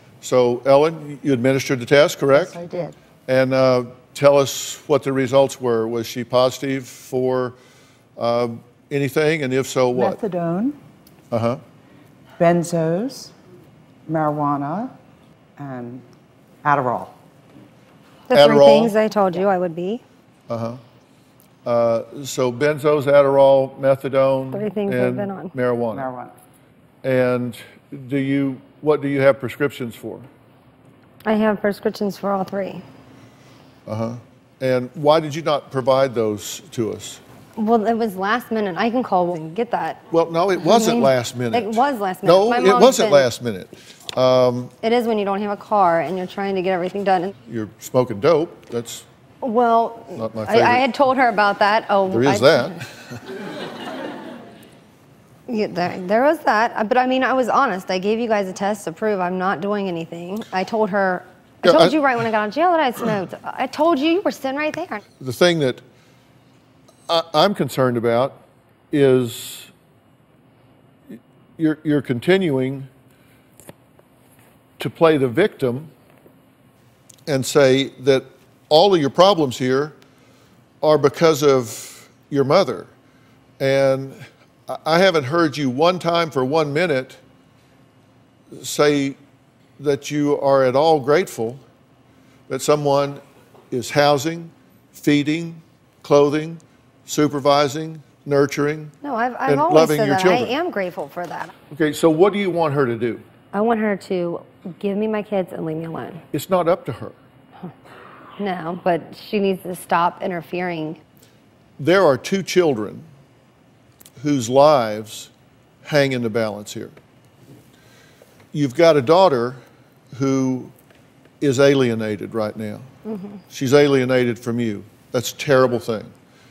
So, Ellen, you administered the test, correct? Yes, I did. And uh, tell us what the results were. Was she positive for uh, anything, and if so, what? Methadone, Uh huh. Benzos, marijuana, and Adderall. The three things I told you I would be. Uh, huh. so benzos, Adderall, methadone, Three things and I've been on. marijuana. Marijuana. And do you? What do you have prescriptions for? I have prescriptions for all three. Uh huh. And why did you not provide those to us? Well, it was last minute. I can call and get that. Well, no, it wasn't mean, last minute. it was last minute. No, it wasn't been- last minute. It is when you don't have a car and you're trying to get everything done. You're smoking dope. That's Well, Not my I, I had told her about that. Oh, there is I- that. Yeah, there, there was that. Uh, But I mean, I was honest. I gave you guys a test to prove I'm not doing anything. I told her. I Yeah, told I- you right when I got out of jail that I smoked. I told you you were sitting right there. The thing that I, I'm concerned about is you're, you're continuing to play the victim and say that all of your problems here are because of your mother. And I haven't heard you one time for one minute say that you are at all grateful that someone is housing, feeding, clothing, supervising, nurturing. No, I've, I've and always loving said your that. children. I am grateful for that. Okay, so what do you want her to do? I want her to give me my kids and leave me alone. It's not up to her. No, but she needs to stop interfering. There are two children whose lives hang in the balance here. You've got a daughter who is alienated right now. Mm-hmm. She's alienated from you. That's a terrible thing.